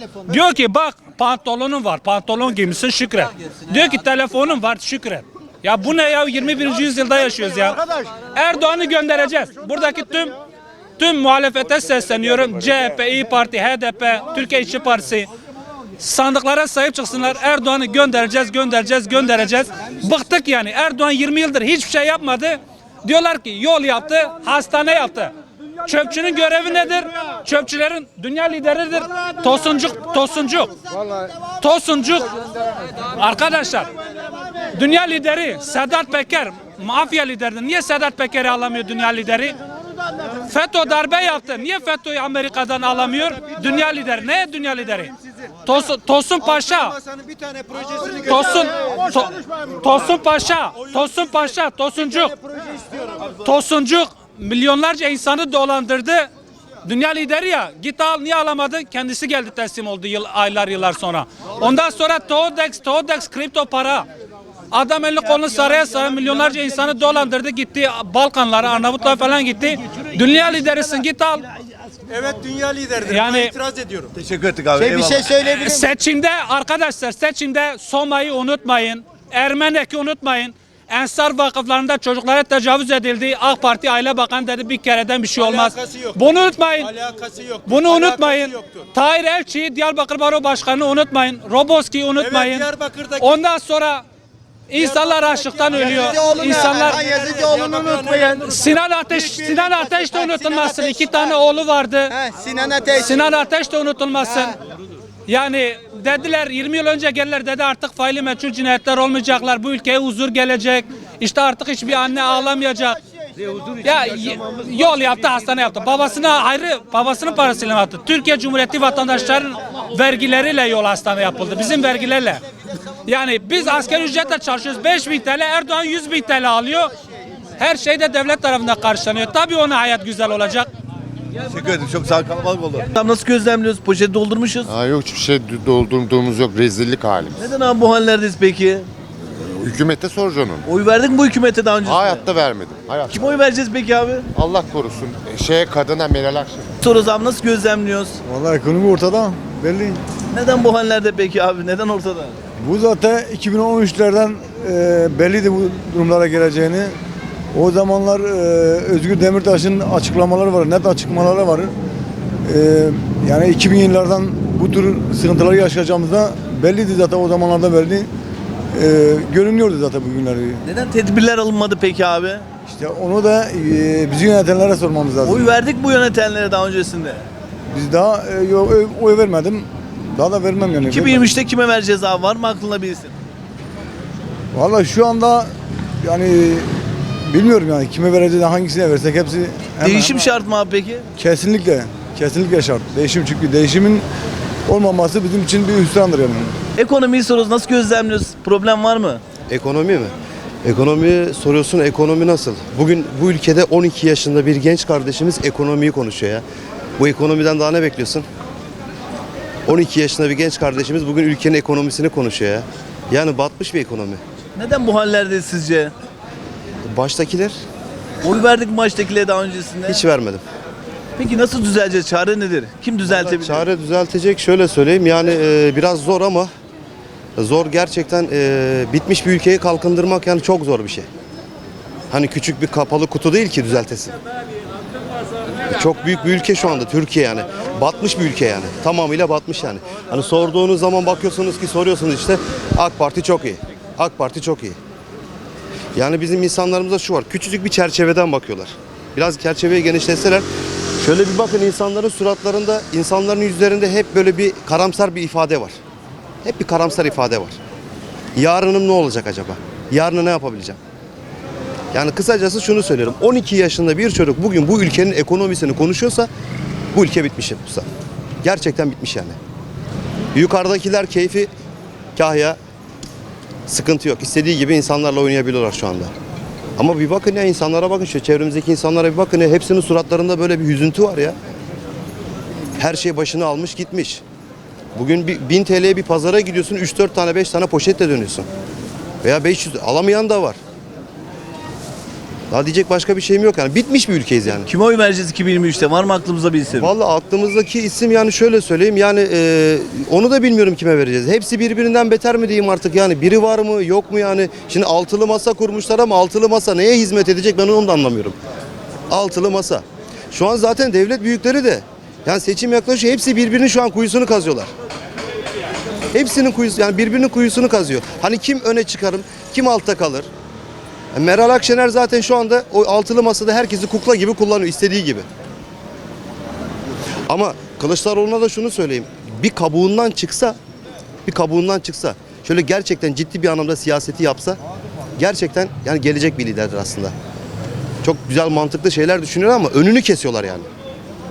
Diyor ki bak pantolonun var. Pantolon giymişsin şükret. Diyor ki telefonun var şükret. Ya bu ne ya 21. yüzyılda yaşıyoruz ya. Erdoğan'ı göndereceğiz. Buradaki tüm tüm muhalefete sesleniyorum. CHP, İyi Parti, HDP, Türkiye İşçi Partisi sandıklara sahip çıksınlar. Erdoğan'ı göndereceğiz, göndereceğiz, göndereceğiz. Bıktık yani. Erdoğan 20 yıldır hiçbir şey yapmadı. Diyorlar ki yol yaptı, hastane yaptı. Çöpçünün görevi nedir? Çöpçülerin dünya lideridir. Tosuncuk, tosuncuk. Tosuncuk. Arkadaşlar, dünya lideri Sedat Peker, mafya lideridir. Niye Sedat Peker'i alamıyor dünya lideri? FETÖ darbe yaptı. Niye FETÖ'yü Amerika'dan alamıyor? Dünya lideri. Ne dünya lideri? Tosun, Tosun Paşa. Tosun, to, Tosun Paşa. Tosun Paşa. Tosuncuk. Tosuncuk milyonlarca insanı dolandırdı. Dünya lideri ya. Git al niye alamadı? Kendisi geldi teslim oldu yıl, aylar yıllar sonra. Ondan sonra Todex, Todex kripto para. Adam elini kolunu saraya saraya milyonlarca insanı dolandırdı gitti Balkanlara, Arnavutlar falan gitti. Dünya liderisin git al. Evet dünya lideridir. Yani- Buna itiraz ediyorum. Teşekkür ettik abi. Şey, bir şey söyleyebilir miyim? Seçimde arkadaşlar seçimde Soma'yı unutmayın. Ermenek'i unutmayın. Ensar vakıflarında çocuklara tecavüz edildi. AK Parti Aile Bakanı dedi bir kereden bir şey olmaz. Bunu unutmayın. Alakası yok. Bunu Alakası unutmayın. yoktur. Tahir Elçi, Diyarbakır Baro Başkanı unutmayın. Roboski'yi unutmayın. Diyarbakır'daki- Ondan sonra insanlar açlıktan ölüyor. İnsanlar unutmayın. Sinan Ateş, Sinan Ateş de unutulmasın. İki tane oğlu vardı. He, Sinan Ateş. Sinan Ateş de unutulmasın. Yani dediler 20 yıl önce gelirler dedi artık faili meçhul cinayetler olmayacaklar. Bu ülkeye huzur gelecek. İşte artık hiçbir anne ağlamayacak. Ya y- yol yaptı, hastane yaptı. Babasına ayrı, babasının parasıyla yaptı. Türkiye Cumhuriyeti vatandaşların vergileriyle yol hastane yapıldı. Bizim vergilerle. Yani biz asgari ücretle çalışıyoruz. 5 bin TL, Erdoğan 100 bin TL alıyor. Her şey de devlet tarafından karşılanıyor. Tabii ona hayat güzel olacak. Teşekkür ederim. Çok sağ ol. Kalabalık oldu. Tam nasıl gözlemliyoruz? Poşeti doldurmuşuz. Aa, yok hiçbir şey doldurduğumuz yok rezillik halimiz. Neden abi bu hallerdeyiz peki? Hükümete soracaksın onu. Oy verdik mi bu hükümete daha önce? Hayatta vermedim. Hayatta. Kim oy vereceğiz peki abi? Allah korusun. E, Şeye kadına Meral Akşener. Soruyoruz abi nasıl gözlemliyoruz? Vallahi ekonomi ortada belli. Neden bu hallerde peki abi? Neden ortada? Bu zaten 2013'lerden e, belliydi bu durumlara geleceğini. O zamanlar e, Özgür Demirtaş'ın açıklamaları var, net açıklamaları var. E, yani 2000 yıllardan bu tür sıkıntıları yaşayacağımızda belliydi zaten o zamanlarda belli. E, görünüyordu zaten bugünleri. Neden tedbirler alınmadı peki abi? İşte onu da e, bizi yönetenlere sormamız lazım. Oy verdik bu yönetenlere daha öncesinde. Biz daha e, oy vermedim. Daha da vermem yani. 2023'te kime vereceğiz abi? Var mı aklında bir isim? Valla şu anda yani bilmiyorum yani kime vereceğiz hangisine versek hepsi hemen Değişim hemen- şart mı abi peki? Kesinlikle. Kesinlikle şart. Değişim çünkü değişimin olmaması bizim için bir hüsrandır yani. Ekonomiyi soruyoruz. Nasıl gözlemliyoruz? Problem var mı? Ekonomi mi? Ekonomi soruyorsun ekonomi nasıl? Bugün bu ülkede 12 yaşında bir genç kardeşimiz ekonomiyi konuşuyor ya. Bu ekonomiden daha ne bekliyorsun? 12 yaşında bir genç kardeşimiz bugün ülkenin ekonomisini konuşuyor ya. Yani batmış bir ekonomi. Neden bu hallerde sizce? Baştakiler Oy verdik mi baştakilere daha öncesinde? hiç vermedim. Peki nasıl düzeleceğiz? Çare nedir? Kim düzeltebilir? Çare düzeltecek şöyle söyleyeyim yani e, biraz zor ama zor gerçekten e, bitmiş bir ülkeyi kalkındırmak yani çok zor bir şey. Hani küçük bir kapalı kutu değil ki düzeltesin. Çok büyük bir ülke şu anda Türkiye yani. Batmış bir ülke yani. Tamamıyla batmış yani. Hani sorduğunuz zaman bakıyorsunuz ki soruyorsunuz işte AK Parti çok iyi. AK Parti çok iyi. Yani bizim insanlarımızda şu var. Küçücük bir çerçeveden bakıyorlar. Biraz çerçeveyi genişletseler şöyle bir bakın insanların suratlarında, insanların yüzlerinde hep böyle bir karamsar bir ifade var. Hep bir karamsar ifade var. Yarınım ne olacak acaba? Yarına ne yapabileceğim? Yani kısacası şunu söylüyorum. 12 yaşında bir çocuk bugün bu ülkenin ekonomisini konuşuyorsa bu ülke bitmiş usta. Gerçekten bitmiş yani. Yukarıdakiler keyfi kahya sıkıntı yok. İstediği gibi insanlarla oynayabiliyorlar şu anda. Ama bir bakın ya insanlara bakın şu çevremizdeki insanlara bir bakın ya hepsinin suratlarında böyle bir hüzüntü var ya. Her şey başını almış gitmiş. Bugün bir 1000 TL'ye bir pazara gidiyorsun 3-4 tane 5 tane poşetle dönüyorsun. Veya 500 alamayan da var. Daha diyecek başka bir şeyim yok yani. Bitmiş bir ülkeyiz yani. Kime oy vereceğiz 2023'te? Var mı aklımızda bir isim? Vallahi aklımızdaki isim yani şöyle söyleyeyim yani e, onu da bilmiyorum kime vereceğiz. Hepsi birbirinden beter mi diyeyim artık yani biri var mı yok mu yani. Şimdi altılı masa kurmuşlar ama altılı masa neye hizmet edecek ben onu da anlamıyorum. Altılı masa. Şu an zaten devlet büyükleri de yani seçim yaklaşıyor hepsi birbirinin şu an kuyusunu kazıyorlar. Hepsinin kuyusu yani birbirinin kuyusunu kazıyor. Hani kim öne çıkarım, kim altta kalır. E, Meral Akşener zaten şu anda o altılı masada herkesi kukla gibi kullanıyor istediği gibi. Ama Kılıçdaroğlu'na da şunu söyleyeyim. Bir kabuğundan çıksa, bir kabuğundan çıksa, şöyle gerçekten ciddi bir anlamda siyaseti yapsa, gerçekten yani gelecek bir liderdir aslında. Çok güzel mantıklı şeyler düşünüyor ama önünü kesiyorlar yani.